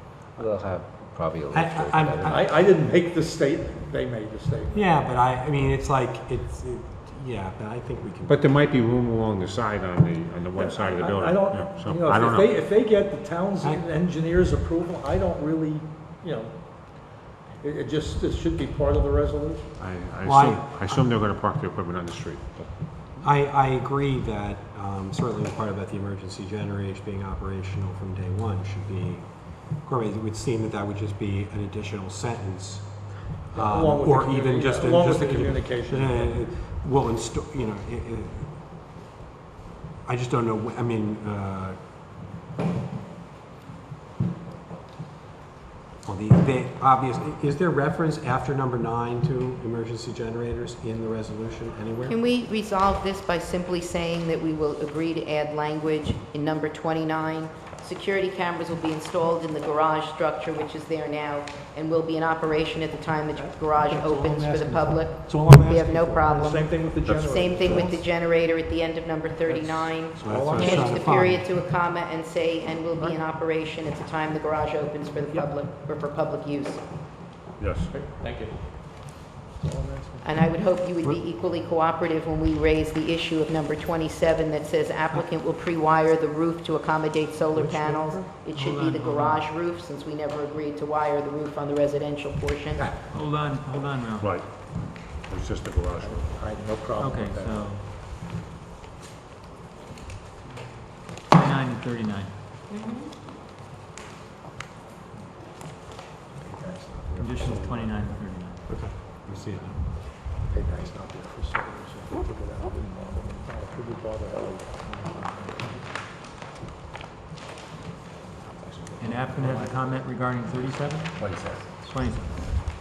They'll have probably a lift I- or I- whatever. I- I, I didn't make the statement, they made the statement. yeah, but I, I mean, it's like, it's, it- yeah, but I think we can. But there might be room along the side on the, on the one side of the I- building. I don't, yeah, you so, I know, don't if know. they, if they get the town's I- engineer's approval, I don't really, you know, it, it just, it should be part of the resolution. I, Well, I- I assume, I assume they're gonna park the equipment on the street. I, I agree that um, certainly the part about the emergency generators being operational from day one should be incorporated. It would seem that that would just be an additional sentence. um, Along with the Or communi- even just. a- along just with a the commu- communication. Uh, Well, and, sto- you know, it- it- I just don't know, wh- I mean, uh, well, the, the obvious, is there reference after number nine to emergency generators in the resolution anywhere? Can we resolve this by simply saying that we will agree to add language in number 29? Security cameras will be installed in the garage structure, which is there now, and will be in operation at the time the garage That's all I'm opens for the asking for. public? That's all I'm We have asking no for. problem. Same thing with the generator. Um, Same thing with the generator at the end of number 39. So that's what I'm trying Change to the find. period to a comma and say, and will be in operation at the time the garage opens for the public, or for public use. Yes. And I would hope you would be equally cooperative when we raise the issue of number 27 that says applicant will pre-wire the roof to accommodate solar panels. It should be the garage roof, since we never agreed to wire the roof on the residential portion. Hold on, hold on, Ralph. Right. It's just the garage. I had no problem Okay, with that. so. 29 and 39. Conditions 29 and 39. Okay, I see it now. Hey, that's not there for sale, so I figured I wouldn't bother them. I figured bother them. And applicant has a comment regarding 37? What is that? 27.